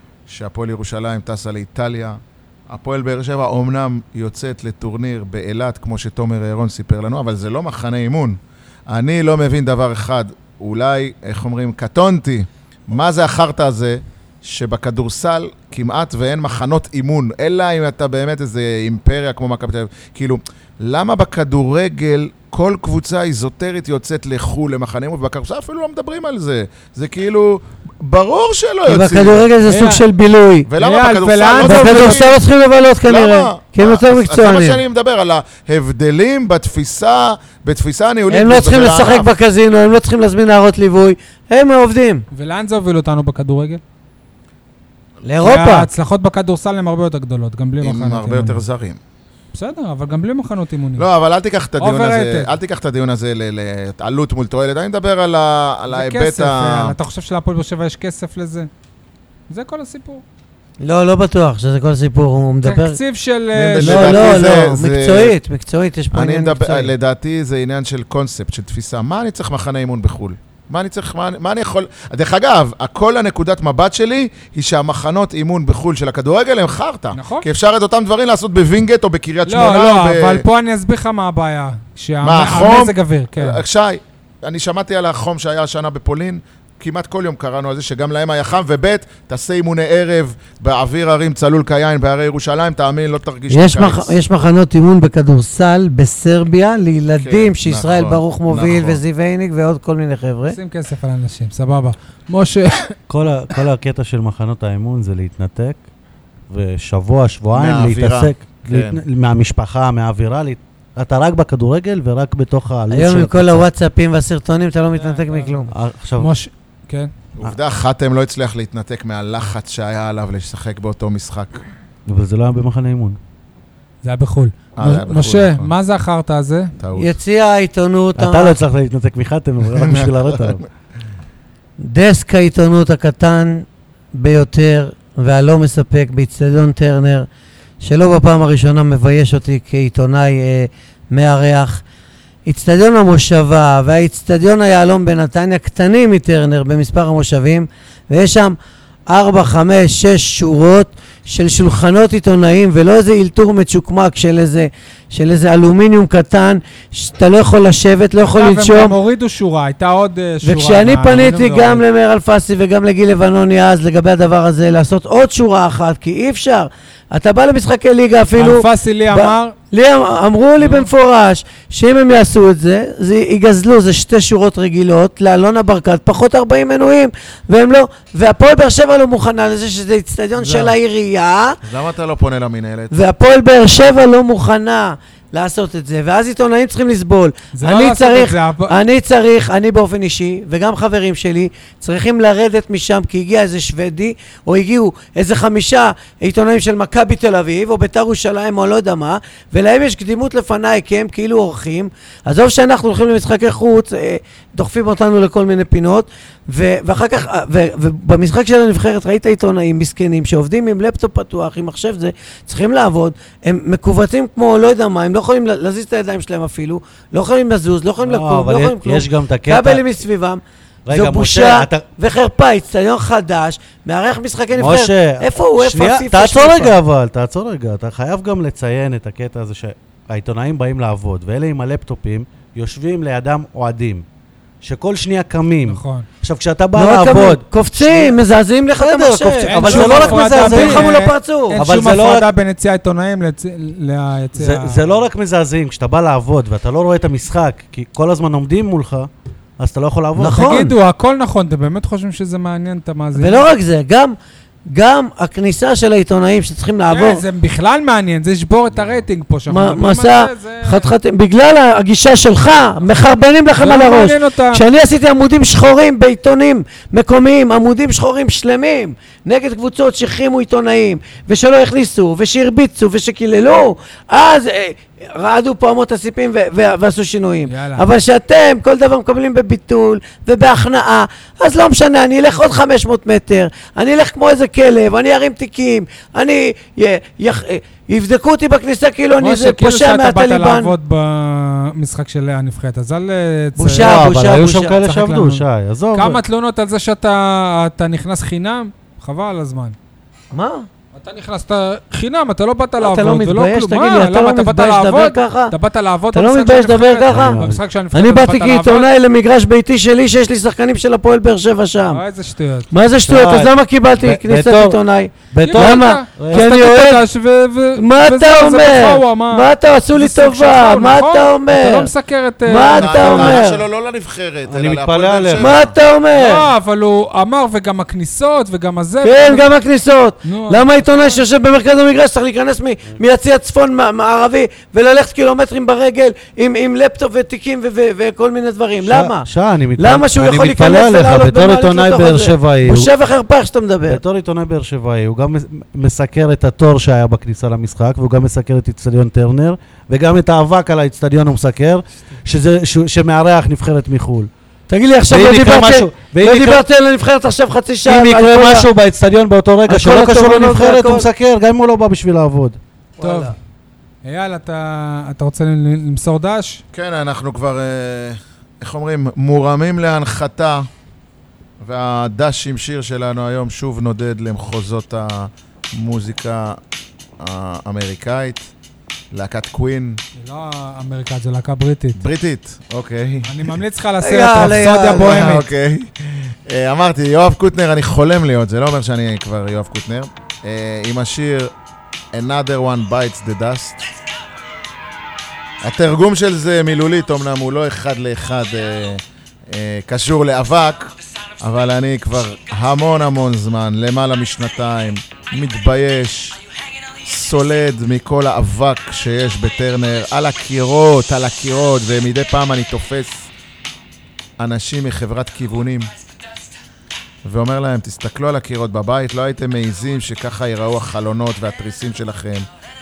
שהפועל ירושלים טסה לאיטליה. הפועל באר שבע אומנם יוצאת לטורניר באילת, כמו שתומר ירון סיפר לנו, אבל זה לא מחנה אימון. אני לא מבין דבר אחד, אולי, איך אומרים, קטונתי. מה זה החרטא הזה? שבכדורסל כמעט ואין מחנות אימון, אלא אם אתה באמת איזה אימפריה כמו מכבי תל אביב. כאילו, למה בכדורגל כל קבוצה איזוטרית יוצאת לחו"ל למחנה אימון, ובכדורסל אפילו לא מדברים על זה. זה כאילו, ברור שלא כי יוצאים. בכדורגל זה סוג אייל. של בילוי. ולמה אייל, בכדורסל ולאן לא זה מדברים? בכדורסל לא צריכים לבלות כנראה, למה? כי הם אז- יותר אז זה מה מקצוענים. שאני מדבר, על ההבדלים בתפיסה, בתפיסה הניהולית. הם לא וזה צריכים ברענף. לשחק בקזינו, הם לא צריכים להזמין נערות ליווי, הם עובדים. ולאן זה הוביל אותנו בכדורגל? כי לאירופה. ההצלחות בכדורסל הן הרבה יותר גדולות, גם בלי כן מחנות עם אימונים. הרבה יותר זרים. בסדר, אבל גם בלי מחנות אימונים. לא, אבל אל תיקח את הדיון הזה, Overrated. אל תיקח את הדיון הזה ל- לעלות מול תועלת, אני מדבר על ה- על זה ההיבט כסף, ה... יאללה, אתה חושב שלהפועל באר שבע יש כסף לזה? זה כל הסיפור. לא, לא בטוח שזה כל הסיפור, הוא מדבר... תקציב של... אני אה, מדבר- של- לא, לדעתי לא, זה- לא, זה- מקצועית, מקצועית, יש פה אני עניין מדבר, מקצועי. לדעתי זה עניין של קונספט, של תפיסה. מה אני צריך מחנה אימון בחו"ל? מה אני צריך, מה, אני- מה אני יכול... דרך אגב, כל הנקודת מבט שלי היא שהמחנות אימון בחו"ל של הכדורגל הם חרטא. נכון. כי אפשר את אותם דברים לעשות בווינגייט או בקריית לא, שמונה. לא, ב- אבל פה אני אסביר לך מה הבעיה. מה, החום? אה, שהמזג אוויר, כן. שי, אני שמעתי על החום שהיה השנה בפולין. כמעט כל יום קראנו על זה שגם להם היה חם, וב' תעשה אימוני ערב באוויר הרים צלול כיין בהרי ירושלים, תאמין, לא תרגיש יש, את הקיץ. מח... יש מחנות אימון בכדורסל בסרביה לילדים כן, כן, שישראל נכון, נכון, ברוך מוביל נכון. נכון. וזיו עיניק ועוד כל מיני חבר'ה. שים כסף על אנשים, סבבה. משה, כל ה- כל הקטע של מחנות האימון זה להתנתק, ושבוע, שבועיים מהאווירה, להתעסק, כן. להת- מהמשפחה, מהאווירה. להת- אתה רק בכדורגל ורק בתוך העלות היום עם כל הקבוצה. הוואטסאפים והסרטונים אתה לא מתנתק כן. מכלום. אה, עכשיו, משה, כן. עובדה חתם לא הצליח להתנתק מהלחץ שהיה עליו לשחק באותו משחק. אבל זה לא היה במחנה אימון. זה היה בחו"ל. אה, זה היה בחו"ל, משה, נכון. מה זה החרטא הזה? טעות. יציע העיתונות, ה- אתה לא הצלחת להתנתק מחתם, אבל רק בשביל להראות עליו. לא דסק העיתונות הקטן ביותר והלא מספק באיצטדיון טרנר, שלא בפעם הראשונה מבייש אותי כעיתונאי אה, מארח. איצטדיון המושבה והאיצטדיון היהלום בנתניה קטנים מטרנר במספר המושבים, ויש שם ארבע, חמש, שש שורות של שולחנות עיתונאים, ולא איזה אלתור מצ'וקמק של איזה, של איזה אלומיניום קטן, שאתה לא יכול לשבת, לא יכול עכשיו, הם לנשום. גם הורידו שורה, הייתה עוד אה, שורה. וכשאני מה- פניתי לא גם ראיתי. למאיר אלפסי וגם לגיל לבנוני אז לגבי הדבר הזה, לעשות עוד שורה אחת, כי אי אפשר. אתה בא למשחקי ליגה אפילו, אלפסי לי ב- אמר, לי אמ- אמרו אה. לי במפורש שאם הם יעשו את זה, זה יגזלו, זה שתי שורות רגילות, לאלונה ברקת פחות 40 מנויים, והם לא, והפועל באר שבע לא מוכנה לזה שזה איצטדיון של העירייה, אז למה אתה לא פונה למינהלת? והפועל באר שבע לא מוכנה לעשות את זה, ואז עיתונאים צריכים לסבול. זה אני לא לעשות צריך- את זה, הפ- אני צריך, אני באופן אישי, וגם חברים שלי, צריכים לרדת משם, כי הגיע איזה שוודי, או הגיעו איזה חמישה עיתונאים של מכבי תל אביב, או ביתר ירושלים, או לא יודע מה, ולהם יש קדימות לפניי, כי הם כאילו אורחים. עזוב שאנחנו הולכים למשחקי חוץ, אה, דוחפים אותנו לכל מיני פינות, ו- ואחר כך, אה, ו- ובמשחק של הנבחרת ראית עיתונאים מסכנים שעובדים עם לפטופ פתוח, עם מחשב זה, צריכים לעבוד, הם מכווצים כמו לא יודע מה, הם לא יכולים לה- להזיז את הידיים שלהם אפילו, לא יכולים לזוז, לא יכולים לא, לקום, אבל לא יש- יכולים כלום. יש גם את הקטע- כבלים מסביבם. רגע, זו משה, בושה אתה- וחרפה, אצטדיון חדש, מארח משחקי נבחרת. משה, איפה הוא? איפה שנייה, הפיפ"א? תעצור שפיפ"א? רגע אבל, תעצור רגע. אתה חייב גם לציין את הקטע הזה שהעיתונאים באים לעבוד, ואלה עם הלפטופים יושבים לידם אוהדים, שכל שנייה קמים. נכון. עכשיו, כשאתה לא בא רק לעבוד, כמוהם, קופצים, מזעזעים לך את בסדר, המחשב. קופצים, אין אבל שום זה לא רק הפרדה מזעזע, בין- מזעזעים לך מול אה, הפרצוף. אין אבל שום זה לא הפרדה בין יציא העיתונאים ליציא- ליציע... זה, זה לא רק מזעזעים, כשאתה בא לעבוד ואתה לא רואה את המשחק, כי כל הזמן עומדים מולך, אז אתה לא יכול לעבוד. נכון. תגידו, הכל נכון, אתם באמת חושבים שזה מעניין את המאזינים? ולא רק זה, גם, גם הכניסה של העיתונאים שצריכים כן, לעבור זה בכלל מעניין, זה ישבור את הרייטינג פה. שאנחנו מ- מדברים על מסע זה, זה- חתחתים, בגלל הגישה שלך, מחרבנים לכם זה על לא הראש. מעניין אותם. כשאני עשיתי עמודים שחורים בעיתונים מקומיים, עמודים שחורים שלמים, נגד קבוצות שהחרימו עיתונאים, ושלא הכניסו, ושהרביצו, ושקיללו, אז אה, רעדו פה אמות הסיפים ו- ו- ועשו שינויים. יאללה. אבל שאתם כל דבר מקבלים בביטול ובהכנעה, אז לא משנה, אני אלך עוד 500 מטר, אני אלך כמו איזה כלב, אני ארים תיקים, אני... י- יח- אה, יבדקו אותי בכניסה כאילו אני משה, איזה כאילו פושע שאתה באת מהטליבן. לעבוד במשחק של הנבחרת, אז אל... אה, צ- בושה, לא, אבל בושה, היו בושה, שם כאלה צחק שעבדו, לנו. שי, עזוב. כמה תלונות על זה שאתה אתה נכנס חינם? חבל על הזמן. מה? אתה נכנסת חינם, אתה לא באת לעבוד אתה לא ולא כלום. מתבייש? תגיד מה, לי, אתה למה? לא באת מתבייש לדבר לעבוד? ככה? אתה באת לעבוד אתה לא במשחק מתבייש של לדבר הנבחרת? ככה? במשחק של הנבחרת אני אתה באתי באת לעבוד? כעיתונאי למגרש ביתי שלי שיש לי שחקנים של הפועל באר שבע שם. אה, איזה שטויות. מה זה שטויות? שי, אז למה קיבלתי ב- כניסת בתור- עיתונאי? בתור... הנה, למה? ראית? כי אז אני תגיד אוהד. חדש ו- ו- מה וזה, אתה זה אומר? בחאווה, מה? מה אתה, עשו לי זה סוג של טובה, חאווה, מה נכון? אתה אתה אומר? לא מסקר את... אה, מה הטענה- אתה הטענה אומר? שלו לא לנבחרת, אני אלא מתפלא להפועל באר עליך. שבע. מה אתה אומר? לא, אבל הוא אמר, וגם הכניסות, וגם הזה. כן, גם הכניסות. נו, למה עיתונאי שיושב במרכז המגרש צריך להיכנס מ- מיציע צפון מע- מערבי וללכת קילומטרים ברגל עם עם לפטופ ותיקים ו- ו- וכל מיני דברים? שי- למה? שי, אני מתפלא. למה שהוא יכול להיכנס אני מתפלא ולעלות עליך, בתור במעלית עיתונאי לתוך באר הזה? שבעי, הוא- בושה וחרפה איך שאתה מדבר. בתור עיתונאי באר שבעי, הוא גם מס- מסקר את התור שהיה בכניסה למשחק, והוא גם מסקר את איצטדיון טרנר, וגם את האבק על האיצטדיון הוא מסקר, שזה- ש- שמארח נבחרת מחו"ל. תגיד לי עכשיו, ואם לא יקרה דיברתי- משהו- ואם לא יקרה- דיברתי על הנבחרת עכשיו חצי שעה. אם על כל יקרה ה- משהו באיצטדיון באותו רגע על שלא כל קשור התובנות לנבחרת, הוא והכל. מסקר, גם אם הוא לא בא בשביל לעבוד. טוב. אייל, אתה אתה רוצה למסור דש? כן, אנחנו כבר, אה, איך אומרים, מורמים להנחתה, והדש עם שיר שלנו היום שוב נודד למחוזות המוזיקה האמריקאית, להקת קווין, זה לא אמריקה, זה להקה בריטית. בריטית, אוקיי. אני ממליץ לך לסרט יאללה, רפסודיה יאללה. אה, בוהמית. אוקיי. אה, אמרתי, יואב קוטנר, אני חולם להיות, זה לא אומר שאני כבר יואב קוטנר. אה, עם השיר Another One Bites the Dust. התרגום של זה מילולית, אמנם הוא לא אחד לאחד אה, אה, קשור לאבק, אבל אני כבר המון המון זמן, למעלה משנתיים, מתבייש, סולד מכל האבק שיש בטרנר, על הקירות, על הקירות, ומדי פעם אני תופס אנשים מחברת כיוונים, ואומר להם, תסתכלו על הקירות בבית, לא הייתם מעיזים שככה ייראו החלונות והתריסים שלכם.